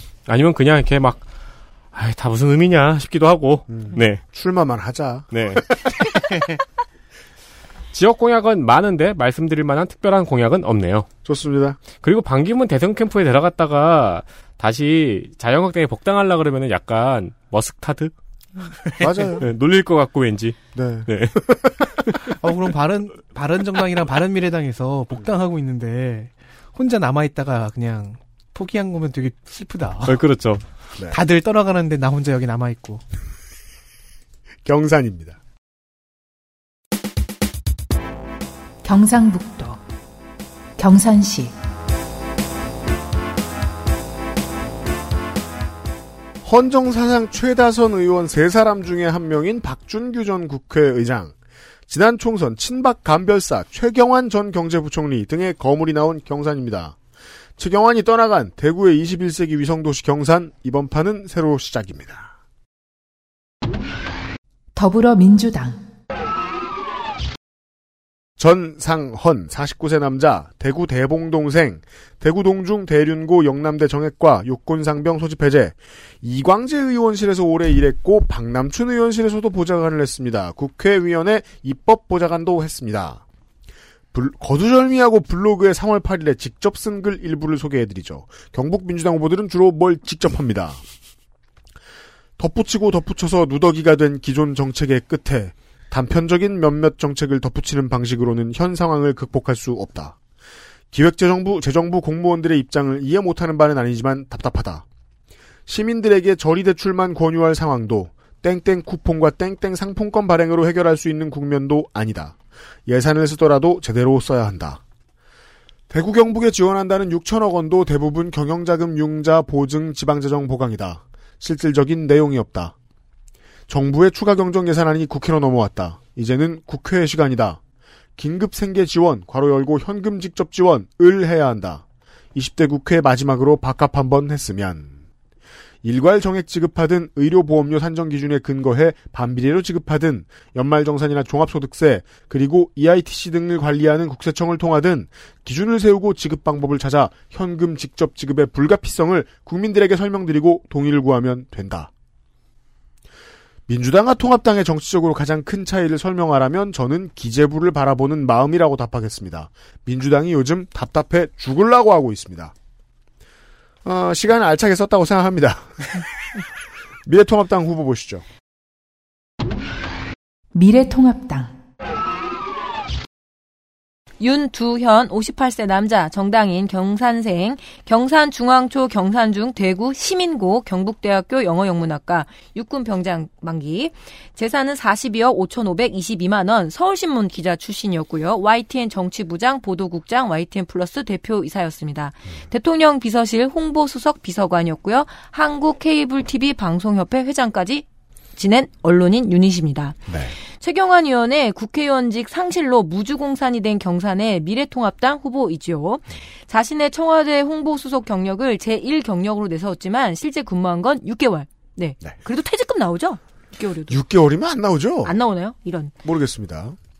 아니면 그냥 이렇게 막, 아이, 다 무슨 의미냐 싶기도 하고, 네. 출마만 하자. 네. 지역 공약은 많은데 말씀드릴 만한 특별한 공약은 없네요. 좋습니다. 그리고 반기문 대선 캠프에 들어갔다가 다시 자유한국당에 복당하려 그러면은 약간 머스타드? 맞아요. 네, 놀릴 것 같고 왠지. 네. 어 그럼 바른 바른 정당이랑 바른 미래당에서 복당하고 있는데 혼자 남아 있다가 그냥 포기한 거면 되게 슬프다. 어, 그렇죠. 네. 다들 떠나가는데 나 혼자 여기 남아 있고. 경산입니다. 경상북도 경산시 헌정사상 최다선 의원 세 사람 중에 한 명인 박준규 전 국회의장, 지난 총선 친박 간별사 최경환 전 경제부총리 등의 거물이 나온 경산입니다. 최경환이 떠나간 대구의 21세기 위성도시 경산 이번 판은 새로 시작입니다. 더불어민주당 전상헌 49세 남자 대구 대봉동생 대구 동중 대륜고 영남대 정액과 육군상병 소집 해제 이광재 의원실에서 오래 일했고 박남춘 의원실에서도 보좌관을 했습니다. 국회의원회 입법 보좌관도 했습니다. 불- 거두절미하고 블로그에 3월 8일에 직접 쓴 글 일부를 소개해드리죠. 경북 민주당 후보들은 주로 뭘 직접 합니다. 덧붙이고 덧붙여서 누더기가 된 기존 정책의 끝에 단편적인 몇몇 정책을 덧붙이는 방식으로는 현 상황을 극복할 수 없다. 기획재정부, 재정부 공무원들의 입장을 이해 못하는 바는 아니지만 답답하다. 시민들에게 저리대출만 권유할 상황도 땡땡 쿠폰과 땡땡 상품권 발행으로 해결할 수 있는 국면도 아니다. 예산을 쓰더라도 제대로 써야 한다. 대구 경북에 지원한다는 6천억 원도 대부분 경영자금 융자 보증 지방재정 보강이다. 실질적인 내용이 없다. 정부의 추가 경정 예산안이 국회로 넘어왔다. 이제는 국회의 시간이다. 긴급 생계 지원, 괄호 열고 현금 직접 지원을 해야 한다. 20대 국회 마지막으로 밥값 한번 했으면. 일괄 정액 지급하든 의료보험료 산정 기준에 근거해 반비례로 지급하든 연말정산이나 종합소득세 그리고 EITC 등을 관리하는 국세청을 통하든 기준을 세우고 지급 방법을 찾아 현금 직접 지급의 불가피성을 국민들에게 설명드리고 동의를 구하면 된다. 민주당과 통합당의 정치적으로 가장 큰 차이를 설명하라면 저는 기재부를 바라보는 마음이라고 답하겠습니다. 민주당이 요즘 답답해 죽을라고 하고 있습니다. 어, 시간을 알차게 썼다고 생각합니다. 미래통합당 후보 보시죠. 미래통합당 윤두현 58세 남자 정당인 경산생 경산중앙초 경산중 대구 시민고 경북대학교 영어영문학과 육군병장 만기 재산은 42억 5,522만 원 서울신문 기자 출신이었고요. YTN 정치부장 보도국장 YTN 플러스 대표이사였습니다. 대통령 비서실 홍보수석 비서관이었고요. 한국 케이블 TV 방송협회 회장까지 지낸 언론인 유닛입니다. 최경환 의원의 국회의원직 상실로 무주공산이 된 경산의 미래통합당 후보이죠. 자신의 청와대 홍보수석 경력을 제1 경력으로 내세웠지만 실제 근무한 건 6개월. 네. 그래도 퇴직금 나오죠? 6개월에도. 6개월이면 안 나오죠? 안 나오나요? 이런. 모르겠습니다.